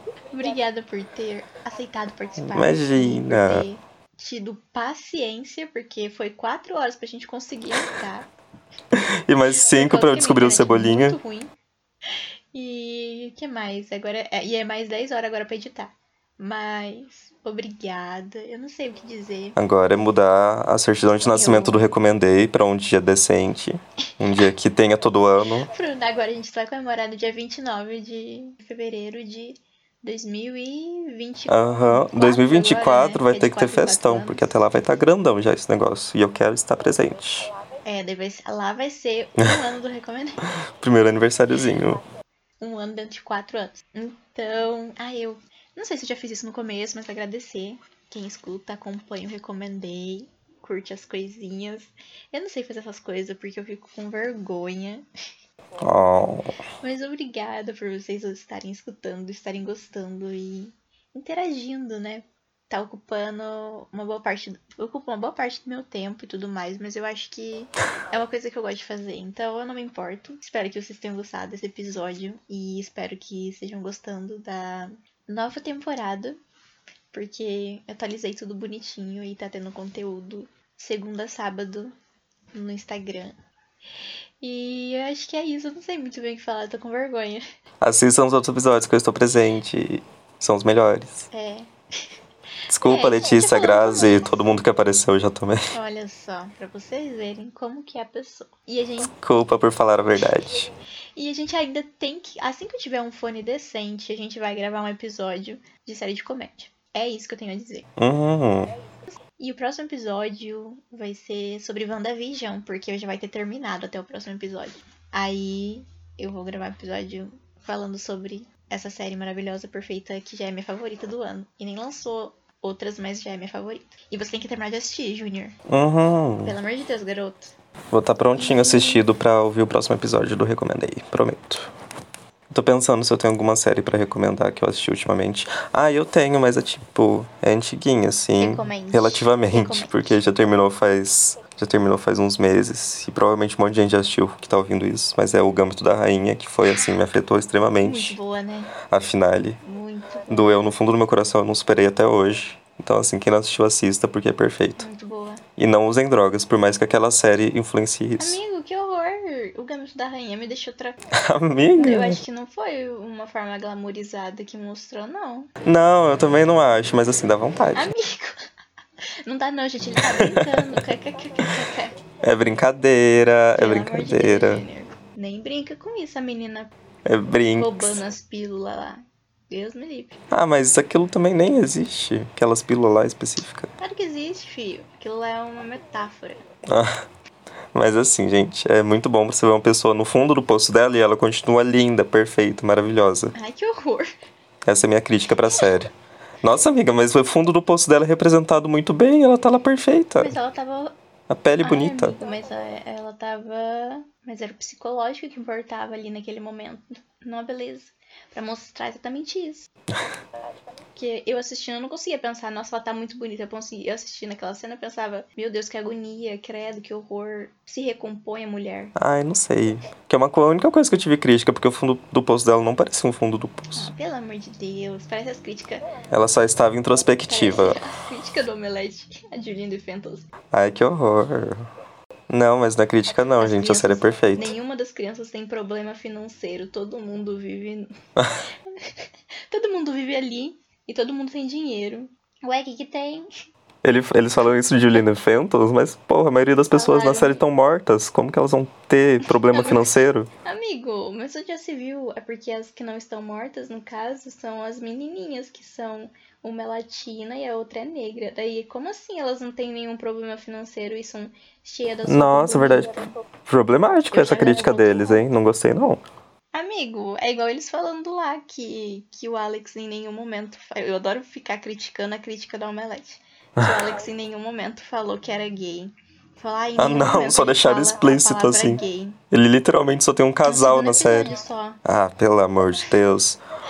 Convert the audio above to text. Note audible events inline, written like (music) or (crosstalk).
Obrigada por ter aceitado participar. Imagina. Por ter tido paciência, porque foi quatro horas pra gente conseguir entrar. E mais cinco pra eu Basicamente, descobrir o era, tipo, Cebolinha. Muito ruim. E o que mais? Agora, é, e é mais 10 horas agora pra editar. Mas, obrigada. Eu não sei o que dizer. Agora é mudar a certidão de nascimento do Recomendei pra um dia decente. Um dia que tenha todo ano. Bruno, agora a gente vai comemorar no dia 29 de fevereiro de 2024. Aham. 2024 agora, né? vai É ter de que ter né? quatro em quatro festão, anos. porque até lá vai estar grandão já esse negócio. E eu quero estar presente. É, daí vai ser- lá vai (laughs) ser um ano do recomendado. Primeiro aniversáriozinho. Um ano dentro de quatro anos. Então, ah, eu não sei se eu já fiz isso no começo, mas agradecer quem escuta, acompanha, eu recomendei, curte as coisinhas. Eu não sei fazer essas coisas porque eu fico com vergonha. Oh, Mas obrigada por vocês estarem escutando, estarem gostando e interagindo, né? Tá ocupando uma boa parte, do- ocupa uma boa parte do meu tempo e tudo mais, mas eu acho que é uma coisa que eu gosto de fazer, então eu não me importo. Espero que vocês tenham gostado desse episódio e espero que estejam gostando da nova temporada, porque eu atualizei tudo bonitinho e tá tendo conteúdo segunda a sábado no Instagram. E eu acho que é isso. Eu não sei muito bem o que falar, eu tô com vergonha. assistam os outros episódios que eu estou presente. São os melhores. É, Desculpa, É, Letícia, tá falando Grazi, demais. todo mundo que apareceu já (laughs) também. olha só, pra vocês verem como que é a pessoa. E a gente, Desculpa por falar a verdade. e a gente ainda tem que. Assim que eu tiver um fone decente, a gente vai gravar um episódio de série de comédia. É isso que eu tenho a dizer. Uhum. E o próximo episódio vai ser sobre WandaVision, porque já vai ter terminado até o próximo episódio. Aí eu vou gravar um episódio falando sobre essa série maravilhosa, perfeita, que já é minha favorita do ano. E nem lançou outras, mas já é minha favorita. E você tem que terminar de assistir, Junior. Uhum. Pelo amor de Deus, garoto. Vou estar prontinho assistido pra ouvir o próximo episódio do Recomendei, prometo. Tô pensando se eu tenho alguma série pra recomendar que eu assisti ultimamente. Ah, eu tenho, mas é tipo, é antiguinha, assim. Recomende. Relativamente, Recomende. porque já terminou faz. Já terminou faz uns meses. E provavelmente um monte de gente já assistiu que tá ouvindo isso. Mas é o Gâmbito da Rainha, que foi assim, me afetou Muito extremamente boa, né? a finale. Muito, Doeu no fundo do meu coração, eu não superei até hoje. Então, assim, quem não assistiu, assista, porque é perfeito. muito boa. E não usem drogas, por mais que aquela série influencie isso. Amigo, que horror! O Gambito da Rainha me deixou tra... (laughs) Amiga! Eu acho que não foi uma forma glamourizada que mostrou, não. Não, eu também não acho, mas assim, dá vontade. Amigo! (laughs) Não dá não, gente. Ele tá brincando. (laughs) KKKKK. É brincadeira, é Pelo amor de Deus, brincadeira. Junior. Nem brinca com isso, a menina É brinks. roubando as pílulas lá. Deus me livre. Ah, mas aquilo também nem existe. Aquelas pílulas lá específicas. Claro que existe, filho. Aquilo lá é uma metáfora. Ah, Mas assim, gente, é muito bom você ver uma pessoa no fundo do poço dela e ela continua linda, perfeita, maravilhosa. Ai, que horror. Essa é a minha crítica pra série. Nossa, amiga, mas o fundo do poço dela é representado muito bem, ela tá lá perfeita. Mas ela tá tava. A pele Ai, é bonita. amigo, é mas ela- ela tava. Mas era o psicológico que importava ali naquele momento. Não a beleza. Pra mostrar exatamente isso. Porque eu assistindo eu não conseguia pensar, nossa, ela tá muito bonita. Eu, consegui, eu assistindo aquela cena eu pensava, meu Deus, que agonia, credo, que horror. Se recompõe a mulher. Ai, não sei. Que é uma co- a única coisa que eu tive crítica, porque o fundo do poço dela não parecia um fundo do poço. Ah, pelo amor de Deus, parece as críticas. Ela só estava introspectiva. Parece as críticas do Omelete, a Julian do Fantasy. Ai, que horror. Não, mas na crítica não, As gente. A série é crianças- perfeita. Nenhuma das crianças tem problema financeiro. Todo mundo (laughs) vive. todo mundo vive ali e todo mundo tem dinheiro. Ué, o que, que tem? Ele, eles falam isso de Juliana Fentos, mas, porra, a maioria das pessoas na Falaram. série estão mortas. Como que elas vão ter problema financeiro? Amigo, mas você já se viu? É porque as que não estão mortas, no caso, são as menininhas que são uma é latina e a outra é negra. Daí, como assim elas não têm nenhum problema financeiro e são cheias da sua Nossa, é bonita? verdade. Problemático Eu essa já crítica lembro. deles, hein? Não gostei, não. Amigo, é igual eles falando lá que, que o Alex em nenhum momento. fa- Eu adoro ficar criticando a crítica da Omelete. Que o Alex em nenhum momento falou que era gay. Falar, Ah, não, só deixaram explícito assim. Gay. Ele literalmente só tem um casal No na segundo série. episódio Só. Ah, pelo amor de Deus.